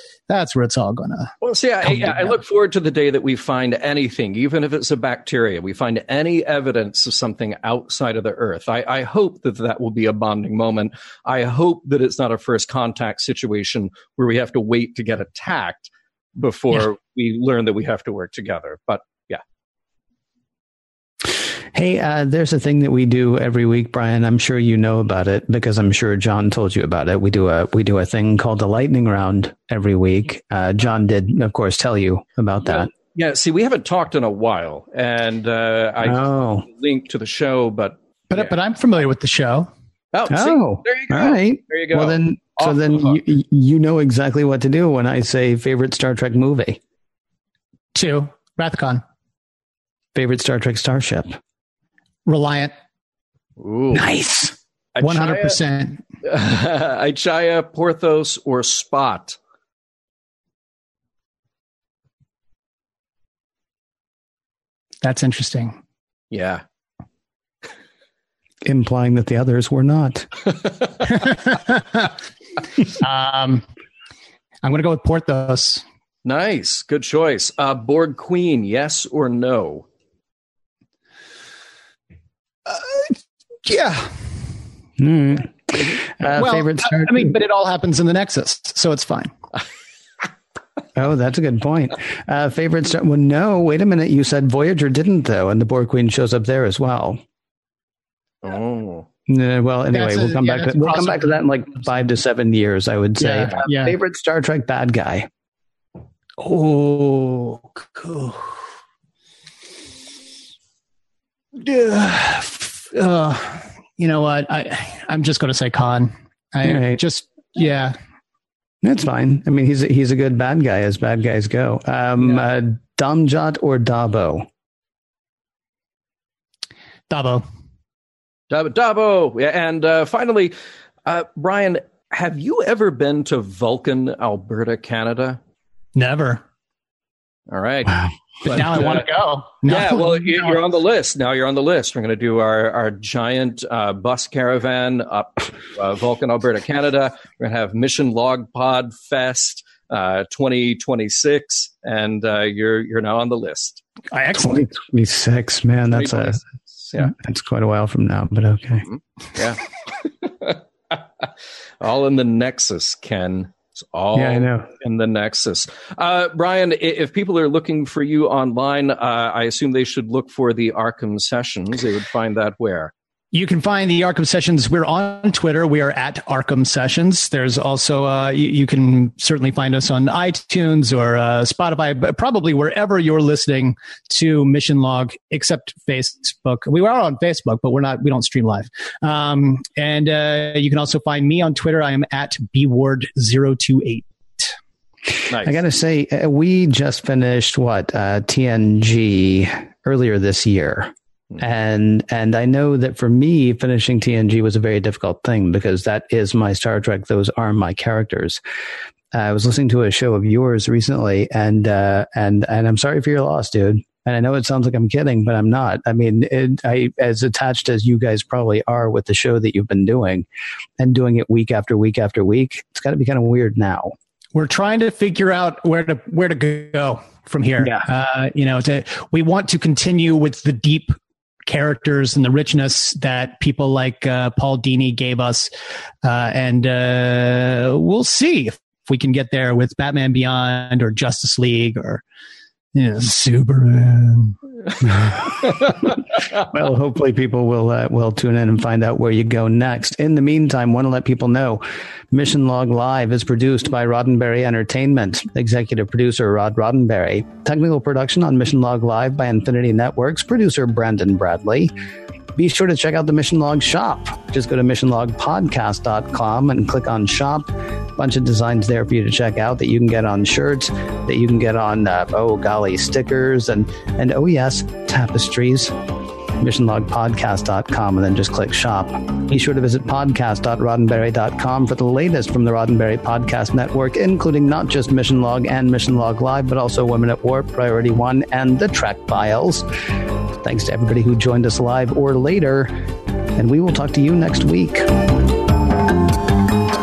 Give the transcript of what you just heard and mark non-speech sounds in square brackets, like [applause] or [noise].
that's where it's all gonna. Well, see, I, I, look forward to the day that we find anything, even if it's a bacteria. We find any evidence of something outside of the Earth. I, I hope that that will be a bonding moment. I hope that it's not a first contact situation where we have to wait to get attacked before yeah. we learn that we have to work together. But Hey, uh, there's a thing that we do every week, Brian. I'm sure you know about it because I'm sure John told you about it. We do a we do a thing called the lightning round every week. Uh, John did, of course, tell you about yeah. that. Yeah. See, we haven't talked in a while, and uh, I oh. link to the show, but but yeah. but I'm familiar with the show. Oh, oh see, there you go. All right. There you go. Well, then, Off so then the you, you know exactly what to do when I say favorite Star Trek movie. Two, Wrath of Khan. Favorite Star Trek starship. Reliant. Ooh. Nice. One hundred percent. [laughs] Ichaya, Porthos, or Spot. That's interesting. Yeah. [laughs] Implying that the others were not. [laughs] um, I'm going to go with Porthos. Nice. Good choice. Uh, Borg Queen, yes or no? Uh, yeah. Mm. Uh, well, favorite Star- I mean, but it all happens in the Nexus, so it's fine. [laughs] oh, that's a good point. Uh, favorite Star- Well, no, wait a minute. You said Voyager didn't, though, and the Borg Queen shows up there as well. Oh. Uh, well, anyway, we'll come yeah, back. To, we'll come back to that in like five to seven years. I would say. Yeah, yeah. Favorite Star Trek bad guy. Oh, cool. Yeah uh, you know what? I I'm just going to say Khan. I right. just yeah. That's fine. I mean, he's a, he's a good bad guy as bad guys go. Um, yeah. uh, Dom-jot or Dabo? Dabo. Dabo. Dabo. Yeah, and uh, finally, uh, Brian, have you ever been to Vulcan, Alberta, Canada? Never. All right. Wow. But, now I want to go. Now yeah, well, [laughs] you're on the list. Now you're on the list. We're going to do our, our giant uh, bus caravan up uh, Vulcan, Alberta, Canada. We're going to have Mission Log Pod Fest uh, 2026, and uh, you're you're now on the list. I excellent. 2026, man. That's a yeah. That's quite a while from now, but okay. Mm-hmm. Yeah. [laughs] All in the Nexus, Ken. It's all yeah, I know. in the Nexus. Uh, Brian, if people are looking for you online, uh, I assume they should look for the Arkham sessions. They would find that where? You can find the Arkham Sessions. We're on Twitter. We are at Arkham Sessions. There's also, uh, you, you, can certainly find us on iTunes or uh, Spotify, but probably wherever you're listening to Mission Log, except Facebook. We are on Facebook, but we're not, we don't stream live. Um, and uh, you can also find me on Twitter. I am at bward028. Nice. I got to say, uh, we just finished what, uh, TNG earlier this year. Hmm. And and I know that for me, finishing TNG was a very difficult thing because that is my Star Trek. Those are my characters. I was listening to a show of yours recently, and uh, and and I'm sorry for your loss, dude. And I know it sounds like I'm kidding, but I'm not. I mean, it, I as attached as you guys probably are with the show that you've been doing, and doing it week after week after week, it's got to be kind of weird now. We're trying to figure out where to where to go from here. Yeah. Uh, you know, to, we want to continue with the deep characters and the richness that people like uh, Paul Dini gave us. Uh, and uh, we'll see if we can get there with Batman Beyond or Justice League or know, Superman. [laughs] well, hopefully people will uh, will tune in and find out where you go next. In the meantime, want to let people know Mission Log Live is produced by Roddenberry Entertainment. Executive producer Rod Roddenberry. Technical production on Mission Log Live by Infinity Networks. Producer Brandon Bradley be sure to check out the Mission Log shop. Just go to missionlogpodcast.com and click on shop. Bunch of designs there for you to check out that you can get on shirts, that you can get on, uh, oh golly, stickers, and, and oh yes, tapestries missionlogpodcast.com and then just click shop. Be sure to visit podcast.roddenberry.com for the latest from the Roddenberry Podcast Network, including not just Mission Log and Mission Log Live, but also Women at Warp, Priority One, and the Trek Files. Thanks to everybody who joined us live or later, and we will talk to you next week.